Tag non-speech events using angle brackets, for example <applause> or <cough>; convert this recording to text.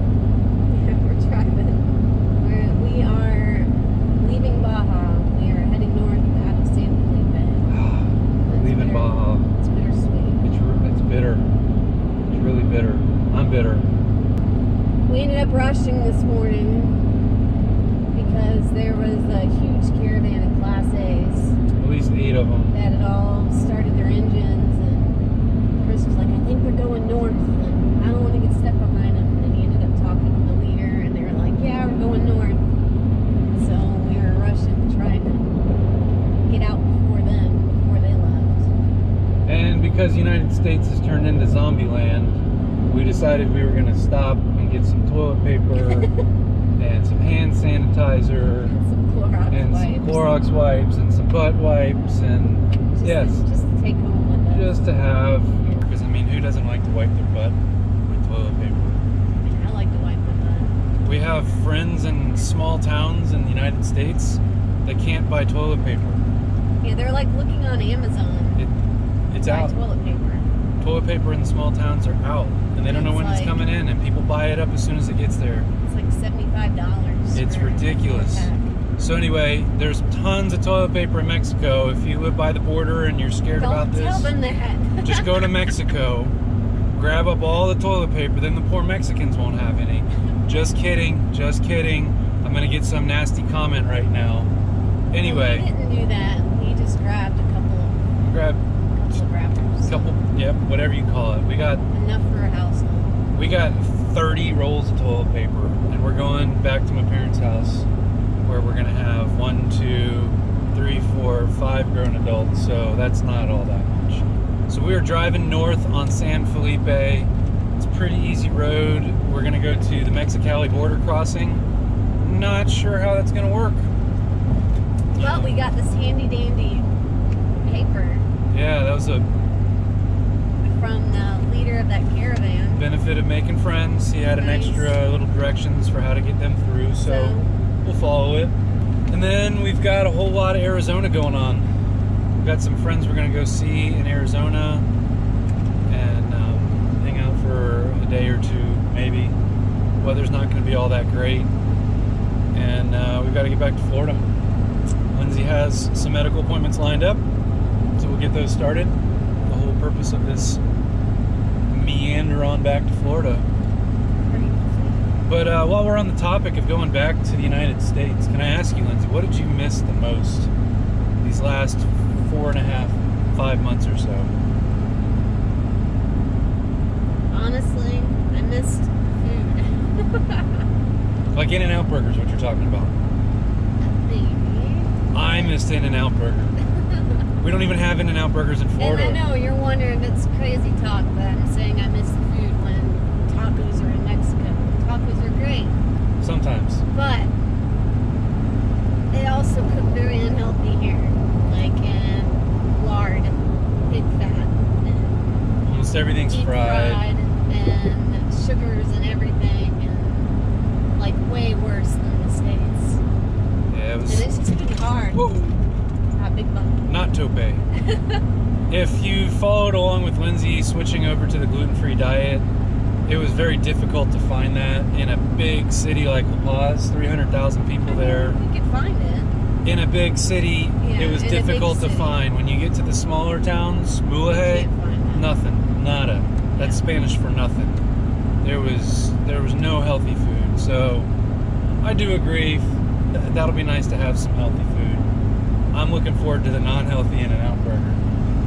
We're driving. We're, we are leaving Baja. We are heading north out of San Felipe. Leaving bitter- Baja. It's bittersweet. It's it's bitter. It's really bitter. I'm bitter. We ended up rushing this morning because there was a huge caravan of Class A's At least eight of them. that had all started their engines, and Chris was like, "I think they're going north, and I don't want to get stuck behind them." And then he ended up talking to the leader, and they were like, "Yeah, we're going north." So we were rushing, trying to get out before them, before they left. And because the United States has turned into zombie land, we decided we were going to stop and get some toilet paper <laughs> and some hand sanitizer And some Clorox and wipes. some Clorox wipes and some butt wipes and Just yes, To, just to take home with us. just to have. Because I mean, who doesn't like to wipe their butt with toilet paper? I like to wipe with that. We have friends in small towns in the United States that can't buy toilet paper. Yeah, they're like looking on Amazon. It, it's out. toilet paper. Toilet paper in small towns are out, and they don't know when it's coming in, and people buy it up as soon as it gets there. It's like seventy-five dollars. It's ridiculous. So anyway, there's tons of toilet paper in Mexico. If you live by the border and you're scared Don't about this, just go to Mexico, grab up all the toilet paper. Then the poor Mexicans won't have any. Just kidding, just kidding. I'm gonna get some nasty comment right now. Anyway, we didn't do that. We just grabbed a couple, grab couple of wrappers. a couple, yep, whatever you call it. We got Enough for a household. we got 30 rolls of toilet paper, and we're going back to my parents' house, where we're gonna have one, two, three, four, five grown adults. So that's not all that much. So we are driving north on San Felipe. It's a pretty easy road. We're gonna go to the Mexicali border crossing. Not sure how that's gonna work. Well, we got this handy dandy paper Yeah, that was a from the leader of that caravan. benefit of making friends. He had an extra little directions for how to get them through. so So we'll follow it. And then we've got a whole lot of Arizona going on. We've got some friends we're going to go see in Arizona and um, hang out for a day or two, maybe. Weather's not going to be all that great. And uh, we've got to get back to Florida. Lindsay has some medical appointments lined up, so we'll get those started. The whole purpose of this meander on back to Florida. But uh, while we're on the topic of going back to the United States, can I ask you, Lindsay, what did you miss the most these last four and a half, five months or so? honestly, I missed food. <laughs> Like In N Out Burgers, what you're talking about. Maybe. I missed In N Out Burger. <laughs> We don't even have In N Out Burgers in And Florida. I know you're wondering it's crazy talk, but I'm saying I miss the food when tacos are in Mexico. Tacos are great, Sometimes. but they also cook very unhealthy here, like in lard, pig fat, and Almost everything's deep fried. and sugars and everything, and like way worse than the states. Yeah, it And it's just getting hard. Whoa, Not big bump. not tope. <laughs> if you followed along with Lindsay switching over to the gluten-free diet, it was very difficult to find that in a big city like La Paz. 300,000 people there. You could find it. in a big city, Yeah, it was in a big difficult to find. When you get to the smaller towns, You Mulegé, can't find it. nothing, nada. That's Yeah. Spanish for nothing. There was there was no healthy food. So I do agree. That'll be nice to have some healthy food. I'm looking forward to the non-healthy In-N-Out burger.